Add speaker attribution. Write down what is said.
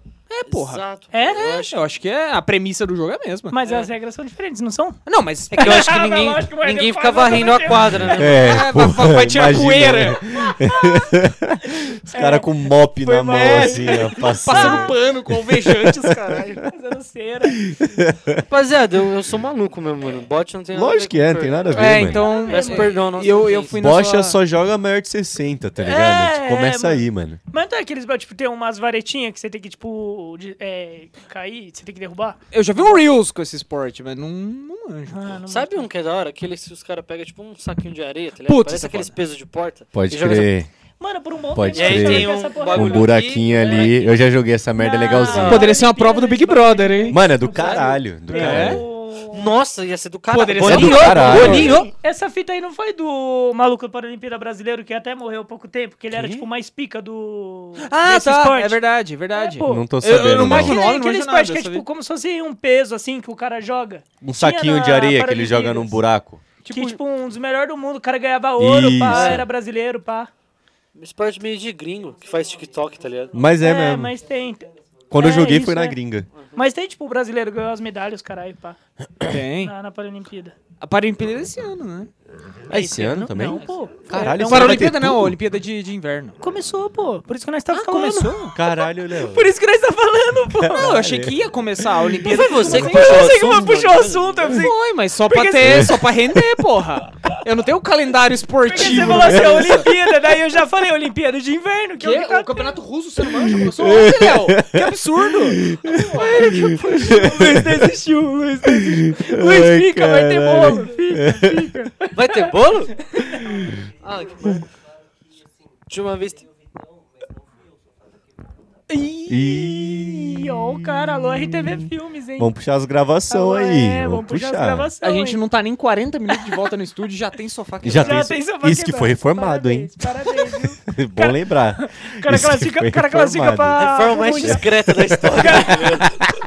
Speaker 1: É, porra.
Speaker 2: Exato.
Speaker 3: É?
Speaker 2: Eu acho,
Speaker 1: Eu acho que é a premissa do jogo é a mesma.
Speaker 3: Mas as regras são diferentes, não são?
Speaker 1: Não, mas
Speaker 2: é que eu acho que
Speaker 3: Ah,
Speaker 2: ninguém,
Speaker 3: mas lógico, mas
Speaker 2: ninguém
Speaker 3: eu
Speaker 2: fica
Speaker 3: falo, mas
Speaker 2: varrendo
Speaker 3: eu
Speaker 2: a
Speaker 3: não
Speaker 2: quadra, né?
Speaker 4: É,
Speaker 1: vai-
Speaker 4: porra,
Speaker 1: vai tirar
Speaker 4: imagina,
Speaker 1: poeira.
Speaker 4: né? Os caras com mop na mão,
Speaker 1: mais.
Speaker 4: assim, ó,
Speaker 1: passando
Speaker 3: Ah.
Speaker 1: um
Speaker 4: passando.
Speaker 1: pano com alvejantes, caralho.
Speaker 3: Fazendo cera.
Speaker 2: Rapaziada, eu, eu sou maluco mesmo, mano. Bote não tem nada
Speaker 4: Lógico que é, não tem nada a ver,
Speaker 1: É,
Speaker 4: mano.
Speaker 1: então.
Speaker 2: Peço perdão, não
Speaker 1: Eu, eu fui na
Speaker 4: Bocha
Speaker 1: sua-
Speaker 4: só joga maior de 60, tá ligado?
Speaker 3: É,
Speaker 4: Tipo, começa
Speaker 3: é,
Speaker 4: aí, mano.
Speaker 3: Mas não tem aqueles, tipo, tem umas varetinhas que você tem que, tipo, de- é, cair, você tem que derrubar?
Speaker 1: Eu já vi um Reels com esse esporte, mas não, não manjo.
Speaker 3: Ah, não
Speaker 2: Sabe um que é da hora? Aquele que os caras pegam tipo um saquinho de areia, tá ligado?
Speaker 1: Putz,
Speaker 2: Parece
Speaker 1: isso é
Speaker 2: aqueles
Speaker 1: foda.
Speaker 2: pesos de porta.
Speaker 4: Pode
Speaker 2: e joga essa-
Speaker 4: crer.
Speaker 3: Mano, por um bom
Speaker 4: Pode
Speaker 3: tempo
Speaker 4: crer.
Speaker 3: eu achava
Speaker 4: E aí
Speaker 3: que
Speaker 2: tem
Speaker 3: essa
Speaker 2: um
Speaker 3: porra- Ah,
Speaker 4: Um
Speaker 2: bagulho
Speaker 4: buraquinho
Speaker 1: né?
Speaker 2: aqui,
Speaker 4: ali. Eu já joguei essa merda
Speaker 3: Não.
Speaker 4: legalzinha.
Speaker 1: Poderia ser uma prova do Big Brother, hein?
Speaker 4: Mano, é do caralho. Do
Speaker 1: É?
Speaker 4: caralho.
Speaker 2: assim, Nossa, ia ser do caralho.
Speaker 1: Poderia
Speaker 4: É
Speaker 1: ser
Speaker 4: do
Speaker 2: Bolinho,
Speaker 4: caralho.
Speaker 2: bolinho.
Speaker 3: Essa fita aí não foi do maluco para Olimpíada brasileiro que até morreu há pouco tempo, que ele era tipo mais pica do
Speaker 1: Ah,
Speaker 3: desse
Speaker 1: tá.
Speaker 3: esporte.
Speaker 1: É verdade, é verdade.
Speaker 3: É, pô.
Speaker 4: Não tô
Speaker 1: Eu- eu
Speaker 4: sabendo,
Speaker 1: não
Speaker 4: não.
Speaker 1: imagino-
Speaker 3: Aquele,
Speaker 1: nome, não
Speaker 3: aquele
Speaker 1: manjo
Speaker 3: esporte
Speaker 1: nada,
Speaker 3: que é
Speaker 1: sabia?
Speaker 3: tipo como se fosse um peso assim que o cara joga.
Speaker 4: Um saquinho de
Speaker 3: na
Speaker 4: areia que ele
Speaker 3: Paralimpíadas.
Speaker 4: joga num buraco.
Speaker 3: Tipo, que tipo um dos melhores do mundo, o cara ganhava ouro, pá,
Speaker 4: Isso.
Speaker 3: era brasileiro, pá.
Speaker 2: Esporte meio de gringo, que faz TikTok, tá ligado?
Speaker 4: Mas é, mesmo.
Speaker 3: mas tem.
Speaker 4: Quando eu
Speaker 3: é
Speaker 4: joguei
Speaker 3: isso,
Speaker 4: foi na
Speaker 3: é.
Speaker 4: gringa.
Speaker 3: Mas tem tipo o brasileiro que ganhou as medalhas, caralho, pá,
Speaker 1: Tem.
Speaker 3: na, na Paralimpíada.
Speaker 1: A Paralimpíada desse ano, né?
Speaker 4: Ah, esse ano também?
Speaker 3: Não, pô.
Speaker 4: Caralho,
Speaker 1: Não,
Speaker 4: esse ano vai ter
Speaker 1: Paralimpíada não,
Speaker 4: tudo?
Speaker 1: Olimpíada de, de Inverno.
Speaker 3: Começou, pô. Por isso que nós
Speaker 4: Ah,
Speaker 3: tá falando.
Speaker 1: Começou?
Speaker 4: Caralho, Léo.
Speaker 3: Por isso que nós tá falando, pô.
Speaker 1: Não, eu achei que ia começar a Olimpíada.
Speaker 2: Foi você que
Speaker 3: Eu
Speaker 2: puxou o
Speaker 3: sei que
Speaker 2: assunto?
Speaker 3: puxou o assunto. Eu pensei
Speaker 1: Foi, mas só
Speaker 3: Porque
Speaker 1: pra ter, assim- só pra render, porra. Eu não tenho calendário
Speaker 3: porque você
Speaker 1: esportivo.
Speaker 3: falou assim, a Olimpíada. Daí eu já falei Olimpíada de Inverno. Que,
Speaker 1: Que?
Speaker 3: é o que tá
Speaker 1: O campeonato russo, você não manja? Começou ontem, Léo. Que absurdo.
Speaker 3: O Luiz desistiu, o Luiz desistiu. Luiz,
Speaker 4: Ai,
Speaker 3: fica, vai ter
Speaker 4: caralho.
Speaker 3: bolo. Fica, fica.
Speaker 2: Vai ter bolo? ah, que bom. De uma vez.
Speaker 4: Ih.
Speaker 3: Ih, ó, o cara, alô, RTV Filmes, hein?
Speaker 4: Vamos puxar as gravações
Speaker 3: Alô,
Speaker 4: aí.
Speaker 3: é, vamos puxar as gravações.
Speaker 1: A gente não tá nem 40 minutos de volta no estúdio e já tem sofá que
Speaker 4: Já
Speaker 3: Já
Speaker 4: tem
Speaker 3: tem
Speaker 4: isso-
Speaker 3: sofá
Speaker 4: isso que foi reformado, hein?
Speaker 3: Parabéns, parabéns, viu?
Speaker 4: Bom lembrar.
Speaker 3: O cara
Speaker 4: Isso que
Speaker 3: classifica,
Speaker 4: foi
Speaker 3: o cara classifica
Speaker 4: reformado.
Speaker 3: pra...
Speaker 2: Reforma mais discreta da história. tá